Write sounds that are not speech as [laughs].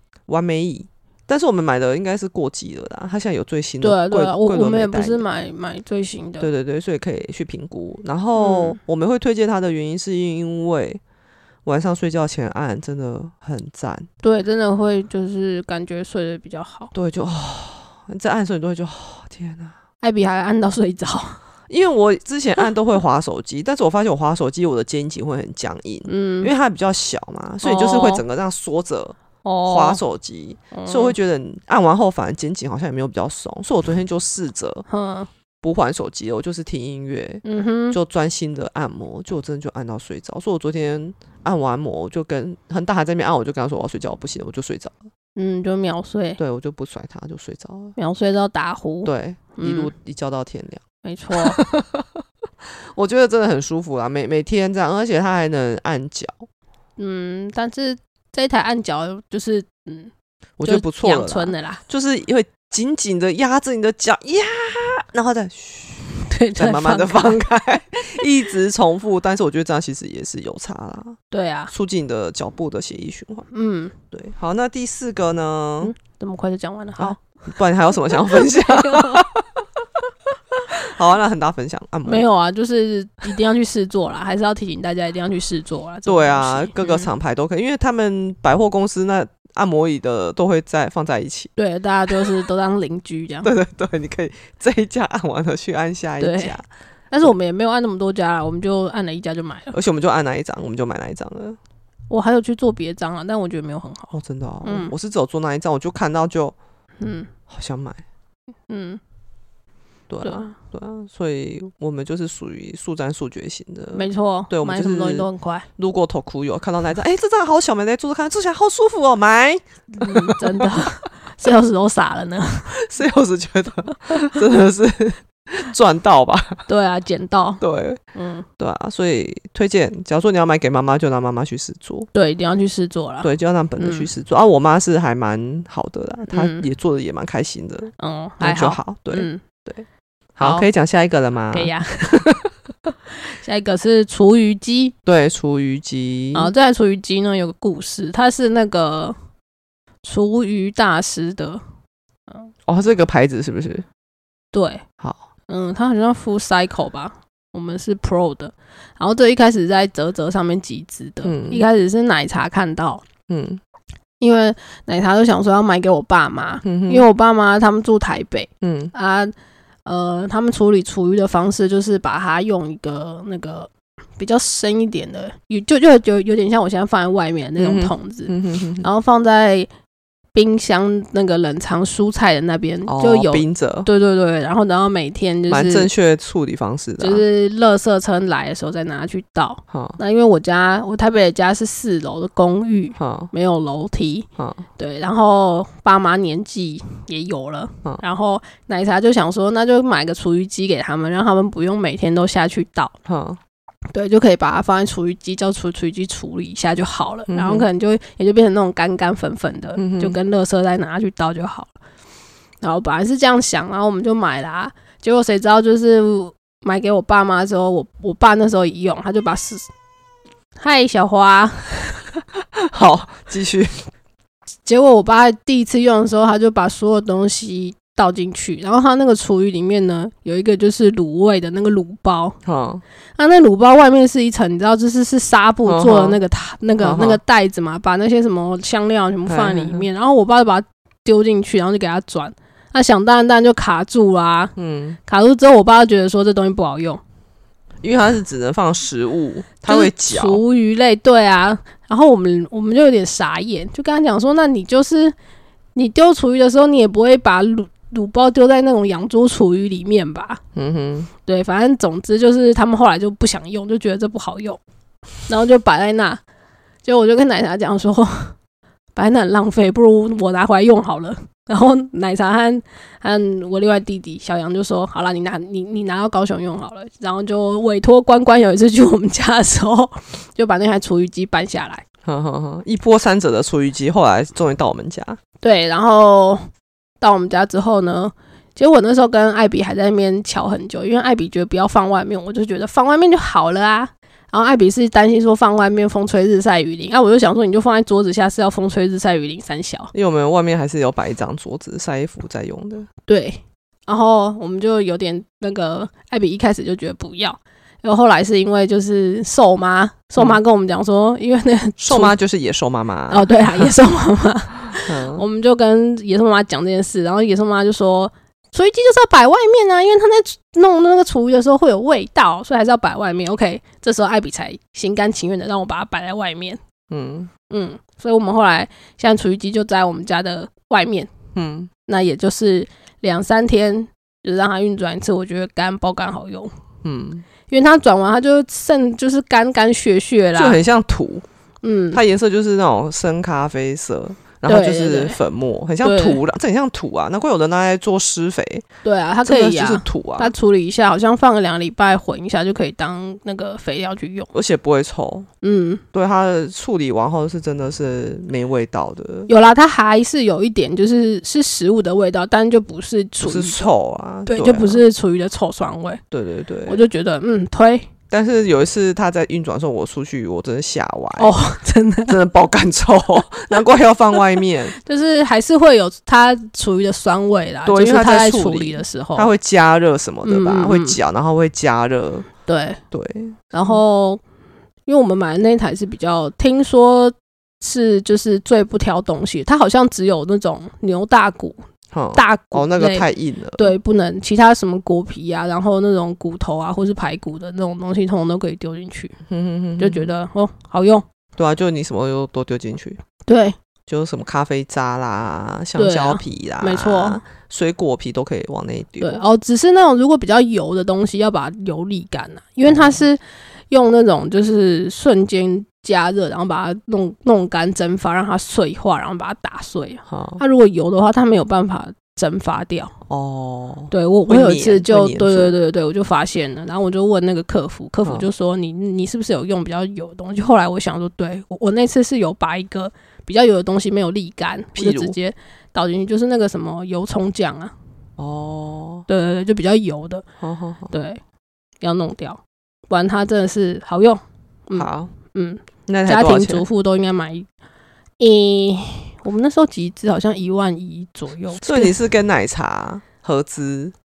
完美椅，但是我们买的应该是过季了啦，它现在有最新的对啊，贵，对啊，我贵我轮们也没不带是你买买最新的，对对对，所以可以去评估。然后嗯我们会推荐它的原因，是因为晚上睡觉前按真的很赞，对，真的会就是感觉睡得比较好。对，就哦，你在按的时候你都会就哦天哪、艾比还按到睡着，因为我之前按都会滑 [laughs] 手机，但是我发现我滑手机我的肩颈会很僵硬，因嗯为，它比较小嘛，所以就是会哦整个这样缩着哦，嗯滑手机，所以我会觉得你按完后反而肩颈好像也没有比较松，所以我昨天就试着嗯不还手机了，我就是听音乐，嗯哼，就专心的按摩，就我真的就按到睡着。所以我昨天按完摩，我就跟恒大还在那边按，我就跟他说我要睡觉，我不行，我就睡着了。嗯就秒睡，对我就不甩他，就睡着了。秒睡到打呼，对，一路嗯一觉到天亮，没错，我觉得真的很舒服啦。啊每每天这样，而且它还能按脚，嗯，但是这一台按脚就是，嗯，我觉得不错了养成啦。的啦，就是因为紧紧的压着你的脚呀，然后再嘘 [laughs] 对，再慢慢的放开，放开，一直重复。但是我觉得这样其实也是有差啦，对 [laughs] 啊，促进你的脚步的血液循环。嗯，对，好，那第四个呢？嗯这么快就讲完了，好好，不然你还有什么想要 [laughs] 分享？没哦 [laughs] 有好、啊，那很大分享按摩。没有啊，就是一定要去试做啦，还是要提醒大家一定要去试做啦，这种对啊东西，各个、嗯厂牌都可以，因为他们百货公司那按摩椅的都会在放在一起。对，大家就是都当邻居这样，对对对，你可以这一家按完了去按下一嗯对家，但是我们也没有按那么多家啦，我们就按了一家就买了，而且我们就按哪一张，我们就买哪一张哦了。我还有去做别张啊，但我觉得没有很好，哦，真的哦，嗯我是只有做那一张，我就看到就嗯好想买。嗯，对对啊，啊，对啊，所以我们就是属于速战速决型的。没错，对我们买什么就是东西都很快，如果头哭有看到那一张，哎、这张好小，没在做，看坐起来好舒服哦，买。 [laughs] 嗯，真的 [laughs] ，sales 都傻了呢， [laughs] sales 觉得真的是赚到吧？对啊，捡到，对，嗯，对啊，所以推荐，假如说你要买给妈妈，就让妈妈去试做，对，一定要去试做啦。对，就要让本人去嗯试做。啊，我妈是还蛮好的啦，她嗯也做的也蛮开心的，嗯，那还就好，好。对，嗯，好，好可以讲下一个了吗？可以啊。 [laughs] 下一个是厨余机，对，厨余机然后这台厨余机呢有个故事，它是那个厨余大师的，嗯，哦，它这个牌子是不是？对，好，嗯，它好像 Full Cycle 吧，我们是 Pro 的，然后这一开始在泽泽上面集资的，嗯一开始是奶茶看到，嗯，因为奶茶就想说要买给我爸妈，因因为我爸妈他们住台北，嗯啊，呃，他们处理厨余的方式就是把它用一个那个比较深一点的，有就就有有点像我现在放在外面的那种嗯哼桶子，嗯哼哼哼然后放在冰箱那个冷藏蔬菜的那边、就有哦、冰着，对对对，然后然后每天就蛮正是确的处理方式的啊、就是垃圾车来的时候再拿去倒。好那因为我家我台北的家是四楼的公寓，好没有楼梯，好，对，然后爸妈年纪也有了，嗯然后奶茶就想说，那就买个厨余机给他们，让他们不用每天都下去倒，好对，就可以把它放在厨余机，叫厨厨余机处理一下就好了，嗯哼然后可能就也就变成那种干干粉粉的，嗯哼就跟垃圾袋拿去倒就好了。然后本来是这样想，然后我们就买啦、结果谁知道就是买给我爸妈之后，我我爸那时候一用，他就把四，嗨小花。好，继续。结果我爸第一次用的时候，他就把所有东西倒进去，然后他那个厨余里面呢，有一个就是卤味的那个卤包，啊好，那那卤包外面是一层，你知道，就是是纱布做的那个 [laughs] 塔、那个嗯哼那个袋子嘛，把那些什么香料全部放在里嘿嘿面，然后我爸就把它丢进去，然后就给它转，那想当然当然就卡住啦、嗯，卡住之后，我爸就觉得说这东西不好用，因为它是只能放食物，它就是会嚼。厨余类，对啊。然后我们我们就有点傻眼，就跟他讲说，那你就是你丢厨余的时候，你也不会把卤卤包丢在那种养猪厨余里面吧？嗯哼，对，反正总之就是他们后来就不想用，就觉得这不好用，然后就摆在那。结果我就跟奶茶讲说，摆在那很浪费，不如我拿回来用好了。然后奶茶和和我另外弟弟小杨就说：“好啦，你拿你你拿到高雄用好了。”然后就委托关关有一次去我们家的时候，就把那台厨余机搬下来。好好好， [laughs] 一波三折的厨余机，后来终于到我们家。对，然后到我们家之后呢，其实我那时候跟艾比还在那边瞧很久，因为艾比觉得不要放外面，我就觉得放外面就好了啊。然后艾比是担心说放外面风吹日晒雨淋，啊，我就想说你就放在桌子下是要风吹日晒雨淋三小，因为我们外面还是有摆一张桌子晒衣服在用的。对。然后我们就有点那个，艾比一开始就觉得不要，然后后来是因为就是瘦妈，瘦妈跟我们讲说，因为那个嗯瘦妈就是野兽妈妈。哦对啊，野兽妈妈，嗯，我们就跟野兽妈妈讲这件事，然后野兽妈妈就说，厨余机就是要摆外面啊，因为她在弄那个厨余的时候会有味道，所以还是要摆外面。OK，这时候艾比才心甘情愿的让我把它摆在外面。嗯嗯，所以我们后来现在厨余机就在我们家的外面，嗯，那也就是两三天就让它运转一次，我觉得干爆干好用，嗯，因为它转完它就剩就是干干血血就啦。很像土，嗯，它颜色就是那种深咖啡色，然后对就对是对粉末，很像对土壤，这很像土啊。难怪有人拿来做施肥，对啊，它可这个以就是啊，土啊它，处理一下，好像放个两个礼拜混一下就可以当那个肥料去用。而且不会臭。嗯，对它的处理完后是真的是没味道的，有啦，它还是有一点，就是是食物的味道，但就不是厨不余是的，臭啊，对，啊就不，是厨余的臭酸味。对对对。我就觉得，嗯，推但是有一次它在运转的时候，我出去我真的吓歪，哦， [laughs] 真的真的爆 [laughs] 干臭，难怪要放外面，就是还是会有它厨余的酸味啦，对就因是为它它在在处处理理的时候，它会加热什么的吧，哦嗯嗯嗯会搅，然后会加热，对，对，然后因为我们买的那一台是比较，听说是就是最不挑东西，它好像只有那种牛大骨、哼，大骨哦那个类太硬了，，对，不能其他什么果皮啊，然后那种骨头啊，或是排骨的那种东西，通通都可以丢进去，就觉得哦好用。对啊，就你什么都都丢进去，对，就是什么咖啡渣啦、香对啊蕉皮啦，没错，水果皮都可以往内丢对，哦，只是那种如果比较油的东西，要把油沥干啊，因为它是用那种就是瞬间加热，然后把它弄弄干蒸发，让它碎化，然后把它打碎啊。好它如果油的话，它没有办法蒸发掉。哦，对我，我会有一粘次会就粘对对对住对对，我就发现了，然后我就问那个客服，客服嗯就说你你是不是有用比较油的东西？后来我想说，对我我那次是有把一个比较油的东西没有沥干，我譬就如直接倒进去，就是那个什么油葱酱啊，哦，对对对，就比较油的，好好好，对，要弄掉，不然它真的是好用，嗯好，嗯，那家台多少庭钱主？妇都应该买一。诶、我们那时候集资好像一万一左右，所以你是跟奶茶合资，